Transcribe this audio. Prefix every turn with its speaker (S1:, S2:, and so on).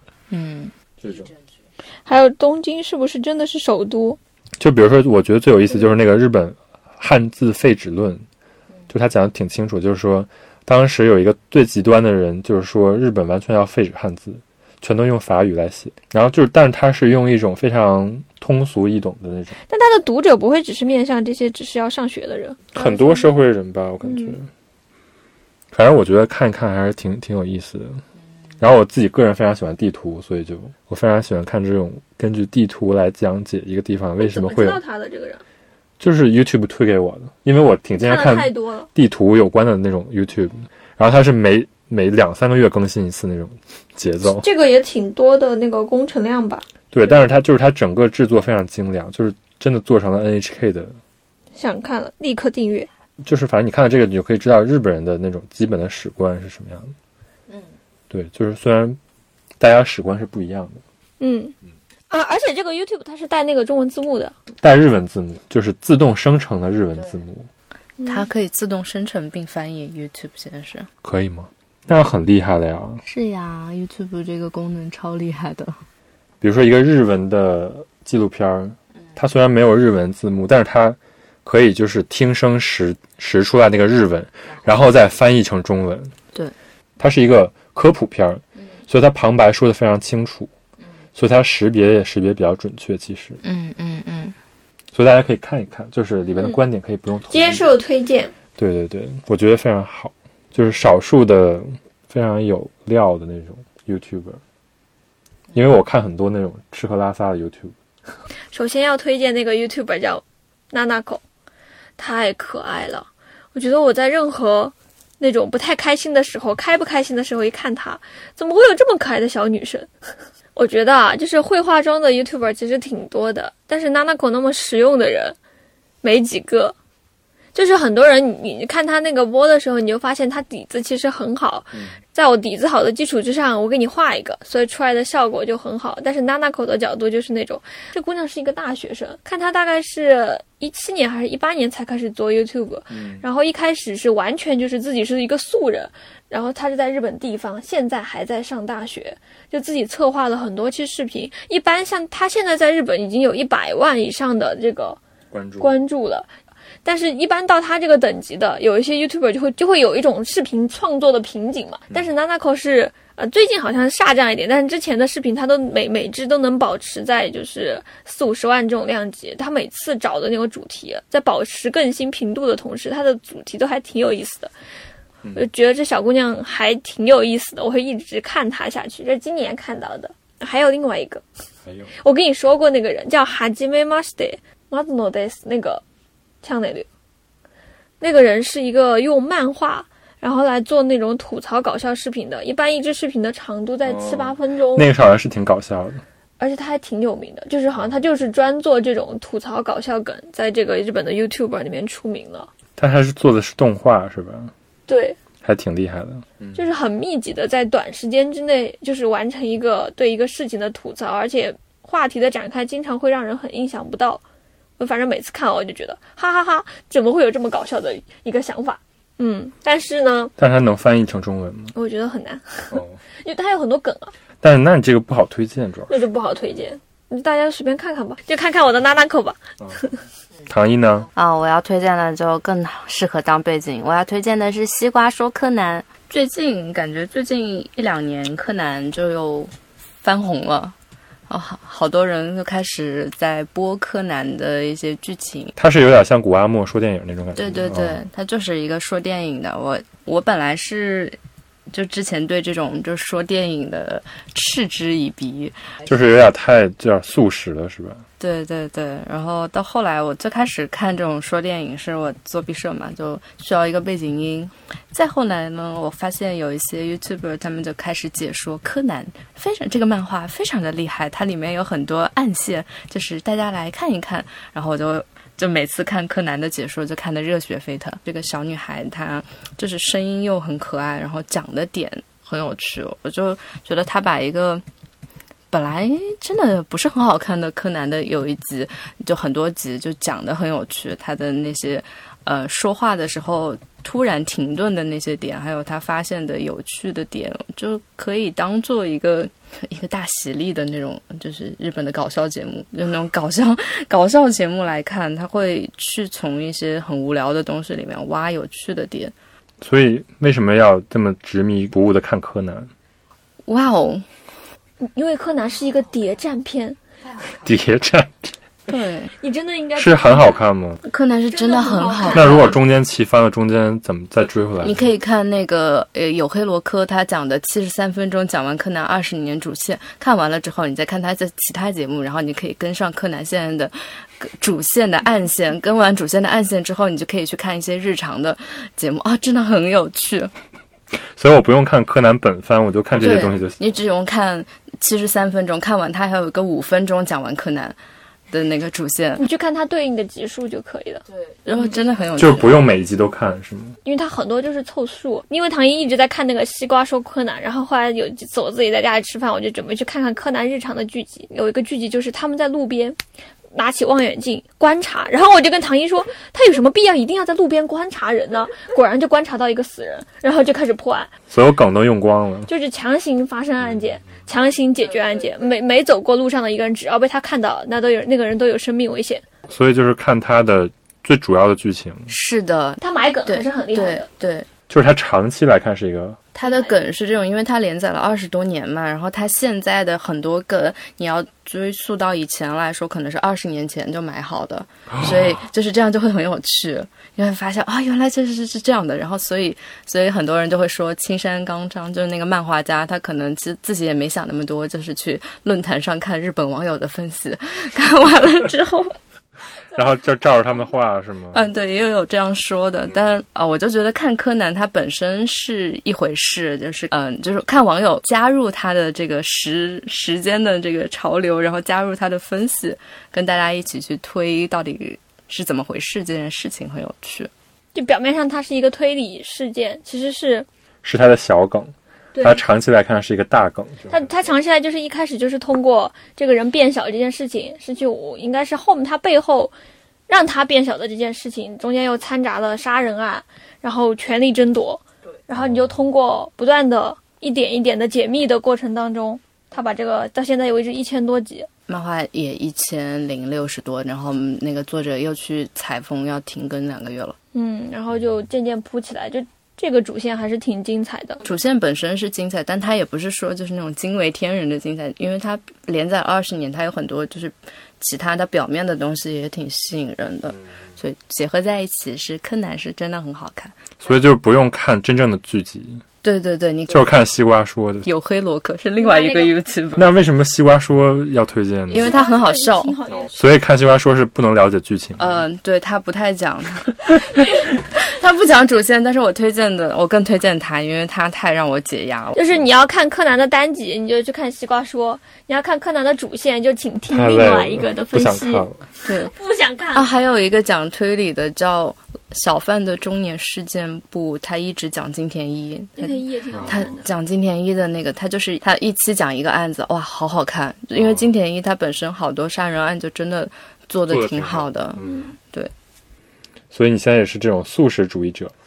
S1: 嗯，
S2: 这种，
S3: 还有东京是不是真的是首都？
S2: 就比如说，我觉得最有意思就是那个日本汉字废止论，就他讲的挺清楚，就是说当时有一个最极端的人，就是说日本完全要废止汉字，全都用法语来写。然后就是，但是他是用一种非常通俗易懂的那种，
S3: 但他的读者不会只是面向这些只是要上学的人，
S2: 很多社会人吧，我感觉。反正我觉得看一看还是挺挺有意思的。然后我自己个人非常喜欢地图，所以就我非常喜欢看这种根据地图来讲解一个地方为什么会有，
S3: 他的这个人？
S2: 就是 YouTube 推给我的，因为我挺经常
S3: 得
S2: 看
S3: 多了。
S2: 地图有关的那种 YouTube，然后它是每每两三个月更新一次那种节奏。
S3: 这个也挺多的那个工程量吧，
S2: 对，但是它就是它整个制作非常精良，就是真的做成了 NHK 的
S3: 想看了立刻订阅。
S2: 就是反正你看到这个，你就可以知道日本人的那种基本的史观是什么样的。嗯，对，就是虽然大家史观是不一样的，
S3: 嗯啊，而且这个 YouTube 它是带那个中文字幕的，
S2: 带日文字幕就是自动生成的日文字幕，
S1: 它嗯可以自动生成并翻译 YouTube 先生。
S2: 可以吗？那很厉害了呀！
S1: 是呀，YouTube 这个功能超厉害的。
S2: 比如说一个日文的纪录片儿，它虽然没有日文字幕，但是它可以就是听声识识出来那个日文，然后再翻译成中文。
S1: 对，
S2: 它是一个科普片儿，所以它旁白说的非常清楚，所以它识别也识别比较准确。其实，
S1: 嗯嗯嗯，
S2: 所以大家可以看一看，就是里面的观点可以不用同意。
S3: 受推荐。
S2: 对对对，我觉得非常好，就是少数的非常有料的那种 YouTuber，因为我看很多那种吃喝拉撒的 YouTube。
S3: 首先要推荐那个 YouTuber 叫娜娜狗，太可爱了。我觉得我在任何那种不太开心的时候，开不开心的时候，一看她，怎么会有这么可爱的小女生？ 我觉得啊，就是会化妆的 YouTuber 其实挺多的，但是娜娜狗那么实用的人没几个。就是很多人，你你看他那个播的时候，你就发现他底子其实很好。在我底子好的基础之上，我给你画一个，所以出来的效果就很好。但是娜娜口的角度就是那种这姑娘是一个大学生，看她大概是一七年还是一八年才开始做 YouTube，、然后一开始是完全就是自己是一个素人，然后她是在日本地方，现在还在上大学，就自己策划了很多期视频。一般像她现在在日本已经有一百万以上的这个
S2: 关注
S3: 关注了。但是，一般到他这个等级的，有一些 YouTuber 就会就会有一种视频创作的瓶颈嘛。
S2: 嗯
S3: 但是 Nanako 是呃最近好像下降一点，但是之前的视频他都每每支都能保持在就是四五十万这种量级。他每次找的那个主题，在保持更新频度的同时，他的主题都还挺有意思的。
S2: 嗯
S3: 我就觉得这小姑娘还挺有意思的，我会一直看她下去。这是今年看到的，还有另外一个，
S2: 还有
S3: 我跟你说过那个人叫哈基梅马斯德马诺德斯那个呛内绿，那个人是一个用漫画然后来做那种吐槽搞笑视频的，一般一支视频的长度在七
S2: 哦
S3: 八分钟，
S2: 那个好像是挺搞笑的，
S3: 而且他还挺有名的，就是好像他就是专做这种吐槽搞笑梗，在这个日本的 YouTuber 里面出名了。
S2: 但他是做的是动画是吧？
S3: 对，
S2: 还挺厉害的。
S3: 就是很密集的在短时间之内，就是完成一个对一个事情的吐槽，而且话题的展开经常会让人很意想不到。我反正每次看完我就觉得，哈哈哈怎么会有这么搞笑的一个想法？嗯，但是呢，
S2: 但是它能翻译成中文吗？
S3: 我觉得很难，
S2: 哦，
S3: 因为它有很多梗啊，
S2: 但是那你这个不好推荐，主要是
S3: 那就不好推荐。大家随便看看吧，就看看我的娜娜口吧。
S2: 唐一呢？
S1: 啊，我要推荐的就更适合当背景。我要推荐的是《西瓜说柯南》。最近感觉最近一两年，柯南就又翻红了，啊，好好多人就开始在播柯南的一些剧情。
S2: 它是有点像古阿莫说电影那种感觉。
S1: 对对对
S2: 哦，
S1: 它就是一个说电影的。我我本来是就之前对这种就说电影的嗤之以鼻，
S2: 就是有点太有点速食了，是吧？
S1: 对对对，然后到后来，我最开始看这种说电影是我做毕设嘛，就需要一个背景音。再后来呢，我发现有一些 YouTuber 他们就开始解说柯南，非常这个漫画非常的厉害，它里面有很多暗线，就是大家来看一看。然后我就就每次看柯南的解说，就看得热血沸腾。这个小女孩她就是声音又很可爱，然后讲的点很有趣，我就觉得她把一个。本来真的不是很好看的柯南的有一集，就很多集就讲的很有趣，他的那些呃说话的时候突然停顿的那些点，还有他发现的有趣的点，就可以当做一个 一个大喜力的那种，就是日本的搞笑节目，就那种搞笑 搞笑节目来看，他会去从一些很无聊的东西里面挖有趣的点。
S2: 所以为什么要这么执迷不悟的看柯南？
S1: 哇哦，
S3: 因为柯南是一个谍战片，
S2: 谍战
S1: 对，
S3: 你真的应该
S2: 是啊很好 看吗？
S1: 柯南是真的很好
S2: 那如果中间弃番了，中间怎么再追回来？
S1: 你可以看那个呃，有黑罗科他讲的七十三分钟，讲完柯南二十年主线，看完了之后，你再看他的其他节目，然后你可以跟上柯南现在的呃主线的暗线，跟完主线的暗线之后，你就可以去看一些日常的节目啊，真的很有趣。
S2: 所以我不用看柯南本番，我就看这些东西就行。
S1: 你只用看七十三分钟，看完它还有一个五分钟讲完柯南的那个主线，
S3: 你去看它对应的集数就可以了。
S1: 然后真的很有趣
S2: 就是。不用每一集都看，是吗？
S3: 因为他很多就是凑数。因为唐一一直在看那个《西瓜说柯南》，然后后来有几次我自己在家里吃饭，我就准备去看看柯南日常的剧集。有一个剧集就是他们在路边拿起望远镜观察，然后我就跟唐一说，他有什么必要一定要在路边观察人呢？
S1: 嗯
S3: 果然就观察到一个死人，然后就开始破案，
S2: 所有梗都用光了。
S3: 就是强行发生案件，强行解决案件。
S1: 嗯
S3: 每每走过路上的一个人，只要被他看到，那都有那个人都有生命危险。
S2: 所以就是看它的最主要的剧情，
S1: 是的，
S3: 他埋梗
S1: 对
S3: 还是很厉害
S1: 对
S3: 的。
S1: 对。
S2: 就是它长期来看是一个
S1: 它的梗是这种，因为它连载了二十多年嘛，然后它现在的很多梗，你要追溯到以前来说，可能是二十年前就买好的，所以就是这样就会很有趣，你会发现啊、原来这是是这样的，然后所以所以很多人就会说青山刚昌就是那个漫画家，他可能自自己也没想那么多，就是去论坛上看日本网友的分析， 看完了之后。
S2: 然后就照着他们画是吗？
S1: 嗯，对，也有这样说的，但啊、我就觉得看柯南它本身是一回事，就是嗯，就是看网友加入他的这个时时间的这个潮流，然后加入他的分析，跟大家一起去推到底是怎么回事这件事情很有趣。
S3: 就表面上它是一个推理事件，其实是
S2: 是它的小梗，
S3: 对
S2: 它长期来看是一个大梗。是吧
S3: 他他尝试来就是一开始就是通过这个人变小这件事情，是去我应该是后面他背后让他变小的这件事情，中间又掺杂了杀人案，然后权力争夺，然后你就通过不断的一点一点的解密的过程当中，他把这个到现在为止一千多集，
S1: 漫画也一千零六十多，然后那个作者又去采风，要停更两个月了。
S3: 嗯，然后就渐渐铺起来，就这个主线还是挺精彩的。
S1: 主线本身是精彩，但它也不是说就是那种惊为天人的精彩，因为它连载二十年，它有很多就是其他的表面的东西也挺吸引人的，所以结合在一起是柯南是真的很好看。
S2: 所以就不用看真正的剧集，
S1: 对对对，你
S2: 就是看西瓜说的。
S1: 有黑罗克是 另外一个
S3: 另
S1: YouTube，
S2: 那为什么西瓜说要推荐呢？
S1: 因为它很好笑。
S3: 挺好用
S2: 所以看西瓜说是不能了解剧情
S3: 哦
S2: 的。
S1: 嗯、对他不太讲， 他不讲主线，但是我推荐的，我更推荐他，因为他太让我解压了。
S3: 就是你要看柯南的单集，你就去看西瓜说；你要看柯南的主线，就请听
S2: 太
S3: 另
S2: 累了
S3: 外一个的，
S2: 不
S3: 分
S2: 想
S3: 析
S2: 看。了。
S1: 对
S3: 不想看
S1: 啊，还有一个讲推理的叫《小贩的中年事件簿》，他一直讲金田一，
S3: 那个也挺好
S1: 他
S3: 看的。
S1: 讲金田一的那个，他就是他一期讲一个案子，哇，好好看，因为金田一他本身好多杀人案就真的做的
S2: 做得
S1: 挺
S2: 挺好
S1: 好的。
S2: 所以你现在也是这种素食主义者，